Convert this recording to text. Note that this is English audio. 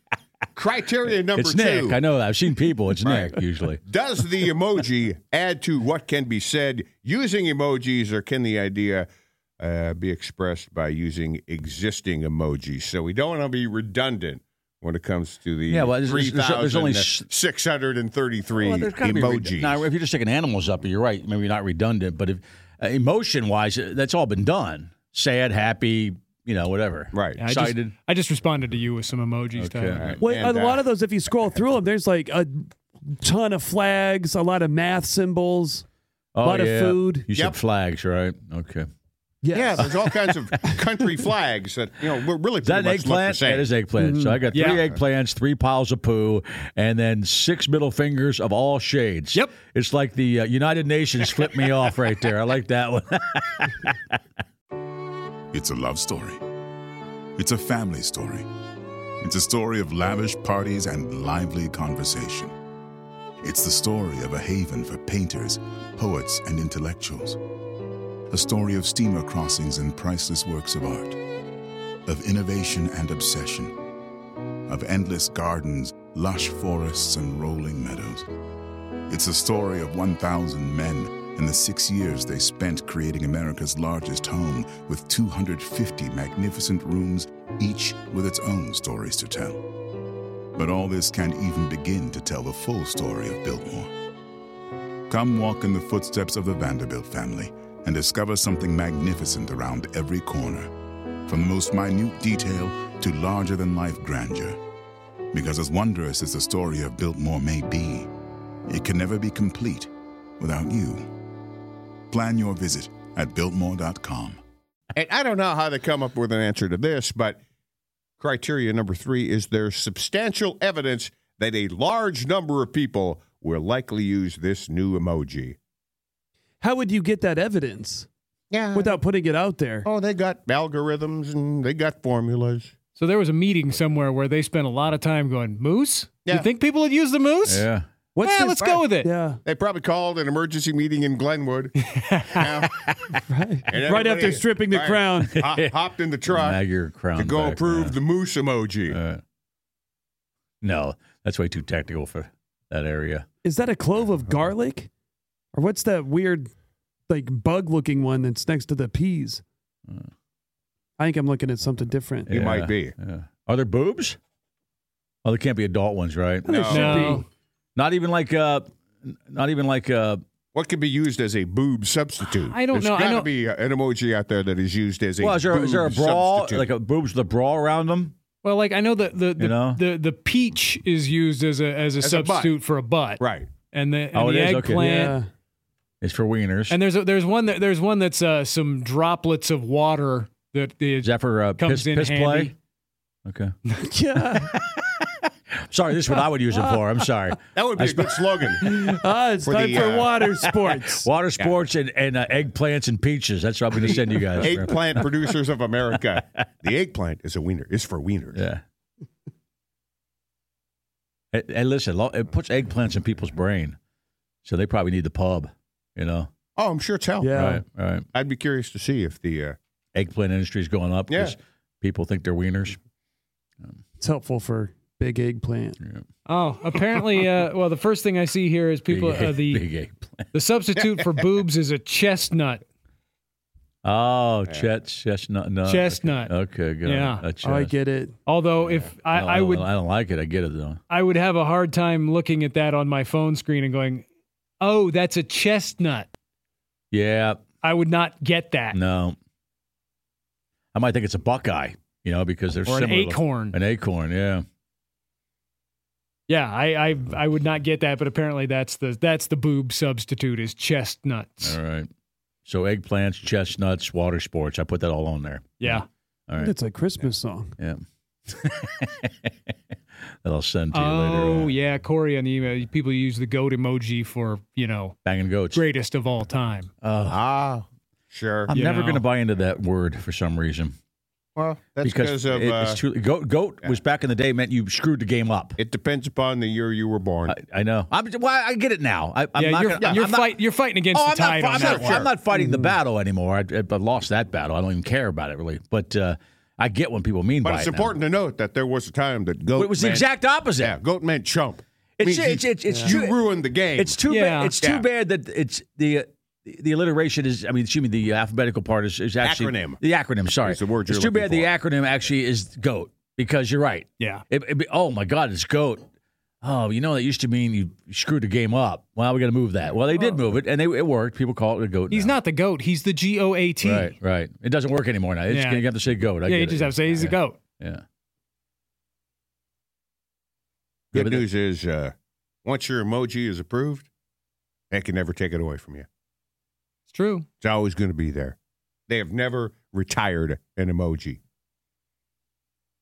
Criteria number It's two. Nick. I know that. I've seen people. It's Nick usually. Does the emoji add to what can be said using emojis, or can the idea uh, be expressed by using existing emojis? So we don't want to be redundant when it comes to the Yeah, well, there's- three there's- there's thousand only s- six hundred and thirty-three Well, there's gotta be emojis. redu- now, if you're just taking animals up, you're right. Maybe not redundant, but if uh, emotion wise, that's all been done. Sad, happy, you know, whatever. right. Yeah, I just, Excited. I just responded to you with some emojis. Okay. Tyler. Right. Wait, And, a uh, lot of those, if you scroll through them, there's like a ton of flags, a lot of math symbols. Oh, lot of yeah. food. You Yep. said flags, right? Okay. Yeah, there's all kinds of country flags that you know we're really Is that pretty much an look the eggplant? same. That is eggplant. So I got three Yeah. eggplants, three piles of poo, and then six middle fingers of all shades. Yep. It's like the uh, United Nations flipped me off right there. I like that one. It's a love story. It's a family story. It's a story of lavish parties and lively conversation. It's the story of a haven for painters, poets, and intellectuals. A story of steamer crossings and priceless works of art, of innovation and obsession, of endless gardens, lush forests, and rolling meadows. It's a story of 1,000 men and the six years they spent creating America's largest home with 250 magnificent rooms, each with its own stories to tell. But all this can't even begin to tell the full story of Biltmore. Come walk in the footsteps of the Vanderbilt family and discover something magnificent around every corner, from the most minute detail to larger than life grandeur. Because as wondrous as the story of Biltmore may be, it can never be complete without you. Plan your visit at Biltmore.com. And I don't know how they come up with an answer to this, but criteria number three is there's substantial evidence that a large number of people will likely use this new emoji. How would you get that evidence Yeah. without putting it out there? oh, they got algorithms and they got formulas. So there was a meeting somewhere where they spent a lot of time going moose. Yeah. You think people would use the moose? yeah. What's Yeah, the- let's go with it. Yeah, They probably called an emergency meeting in Glenwood. Yeah. right. And right everybody- after stripping the Right. crown. Hop- hopped in the Now truck your crown to go back, approve yeah. the moose emoji. Uh, no, that's way too technical for that area. Is that a clove of garlic? Or what's that weird, like bug looking one that's next to the peas? I think I'm looking at something different. You might be. yeah. Are there boobs? Oh, there can't be adult ones, right? There No. Oh, should No. Not even like uh, n- not even like uh, What could be used as a boob substitute? I don't know. I There's got know- to be an emoji out there that is used as a well, is there, is there a boob brawl substitute. like a boobs with a bra around them? Well, like I know that the the, You know? the the peach is used as a as a As a butt. substitute for a butt, right. And the, and Oh, it the is? Okay. eggplant. Yeah. It's for wieners. And there's a, there's one that there's one that's uh, some droplets of water that the Is that for uh, comes piss, in piss play? handy. Okay. yeah. Sorry, this is what I would use it for. I'm sorry. That would be a good slogan. Ah, it's For time the, for uh, water sports. Water sports and, and uh, eggplants and peaches. That's what I'm going to send you guys. Eggplant producers of America. The eggplant is a wiener. It's for wieners. Yeah. And, and listen, lo- it puts eggplants in people's brain, so they probably need the pub. You know. Oh, I'm sure it's hell. Yeah. Right. Right. I'd be curious to see if the uh, Eggplant industry is going up Yeah. because people think they're wieners. It's helpful for big eggplant. Oh, apparently, uh, well, the first thing I see here is people big, uh, egg- the big eggplant. the substitute for boobs is a chestnut. Oh, chet, chestnut. No. Chestnut. Okay. okay good. Yeah. A Oh, I chest. get it. Although, if I, No, I don't- would I don't like it. I get it though. I would have a hard time looking at that on my phone screen and going, "Oh, that's a chestnut." Yeah. I would not get that. No. I might think it's a buckeye, you know, because they're Or an similar. to- acorn. An acorn, yeah. Yeah, I, I I would not get that, but apparently that's the that's the boob substitute is chestnuts. All right. So eggplants, chestnuts, water sports. I put that all on there. Yeah. All right. It's a Christmas song. Yeah. that I'll send to you later. Oh uh, yeah, Corey on the email. People use the goat emoji for you know Banging goats. greatest of all time. Oh, Ah, sure. I'm You never know. going to buy into that word for some reason. well, that's because of. it, uh, it's too, goat. Goat was back in the day meant you screwed the game up. it depends upon the year you were born. I, I know. I'm, well, I get it now. I, I'm yeah, not you're, gonna, you're, I'm not- Oh, fight, you're fighting against the tide I'm on not, that I'm, one. not, I'm not fighting the Mm. battle anymore. I, I, I lost that battle. I don't even care about it really. But uh, I get what people mean but by it's it. now. important to note that there was a time that goat. But it was the meant- exact opposite. Yeah, goat meant chump. Means It's, it's, you- it's, it's you too, ruined the game. It's too Yeah. bad. It's Yeah. too bad that it's the. uh, The alliteration is, I mean, excuse me, the alphabetical part is, is actually. Acronym. The acronym, sorry. It's the word It's you're too bad looking the for. acronym actually is GOAT because you're right. yeah. It, it be- oh my God, it's goat. Oh, you know that used to mean you screwed the game up. Well, we got to move that. Well, they did move it, and they, it worked. People call it a goat. Oh. He's now. not the goat. He's the G O A T. right. Right. It doesn't work anymore now. It's, Yeah. You have to say goat. I Yeah, get you it. just have to say he's yeah. the goat. Yeah. Good But it- news is, uh, once your emoji is approved, they can never take it away from you. It's true. It's always going to be there. They have never retired an emoji.